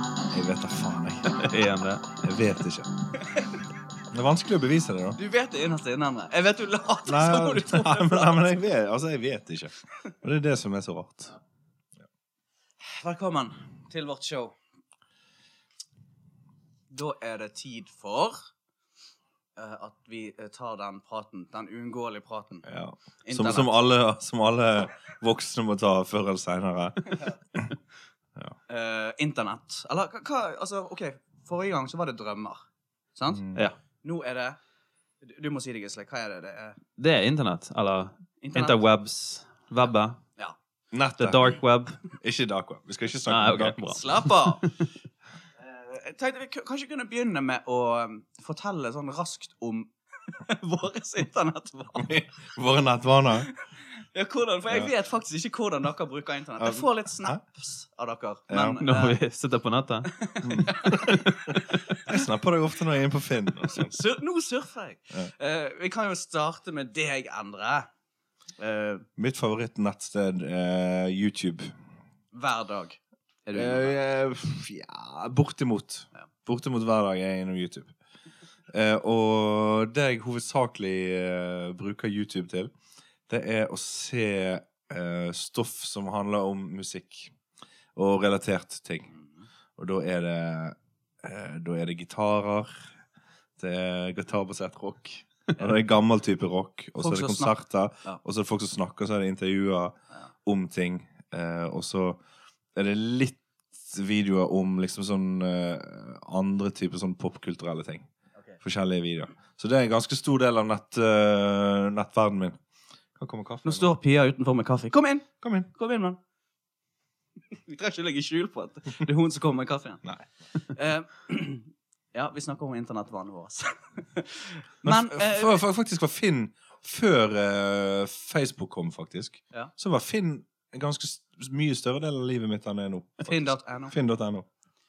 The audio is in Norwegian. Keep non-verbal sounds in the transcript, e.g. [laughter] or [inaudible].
Jeg vet da faen, jeg. Er han det? [laughs] Jeg vet ikke. Det er vanskelig å bevise det, da. Du vet det innerst inne, Endre. Jeg vet du [laughs] later Nei, som om du tror nei, det. men, nei, men jeg vet, altså, jeg vet ikke. Og det er det som er så rart. Velkommen til vårt show. Da er det tid for eh, at vi eh, tar den praten, den uunngåelige praten. Ja. Som, Internett. som, alle, som alle voksne må ta før eller seinere. Eh, internett. Eller hva- hva Altså, OK, forrige gang så var det drømmer. Sant? Mm. Ja. Nå er det du- Du må si det, Gisle. Hva er det? Det er Det er internett. Eller internett? interwebs. Webbet. Ja. The [laughs] Nettet. dark [laughs] web. Ikke dark web. Vi skal ikke snakke Nei, om ok, dark web. bra. Slapp av! Eh, Jeg tenkte vi ku- kanskje kunne begynne med å um, fortelle sånn raskt om [laughs] våres internettvalg. Våre nettvaner. Ja, hvordan, for jeg Ja. vet faktisk ikke hvordan dere bruker internett. Jeg får litt snaps av dere. Ja. Men, Når eh, vi sitter på nettet. Jeg snapper deg ofte når jeg er inne på Finn. altså. Og sånt. sur, nå surfer jeg. Ja. Eh, vi kan jo starte med deg, Endre. Eh, Mitt favorittnettsted er YouTube. hver dag. Er du inne Eh, der? f- ja, bortimot. Ja. Bortimot hver dag er jeg innom YouTube. Eh, og det jeg hovedsakelig eh, bruker YouTube til, det er å se eh, stoff som handler om musikk og relatert ting. Mhm. Og da er det eh, Da er det gitarer. Det er gitarbasert [laughs] rock. Og det er gammel type rock. Og så Folk er det som snakker. konserter. Ja. Og så er det folk som snakker, og så er det intervjuer Ja. om ting. Eh, og så er det litt videoer om liksom sånn eh, andre typer sånn popkulturelle ting. Ok. Forskjellige videoer. Så det er en ganske stor del av nett, eh, nettverdenen min. Kan komme kaffe? Nå står Pia utenfor med kaffe. Kom inn! Kom inn. Kom inn, mann. [laughs] Vi trenger ikke legge skjul på [laughs] at det er hun som kommer med kaffen. Nei. [laughs] Eh, [clears throat] ja, vi snakker om internettvanene [laughs] våre. Men, Men f- eh, f- f- faktisk var Finn Før eh, Facebook kom, faktisk, Ja. så var Finn en ganske s- mye større del av livet mitt enn det er nå. faktisk. Finn.no. Finn.no.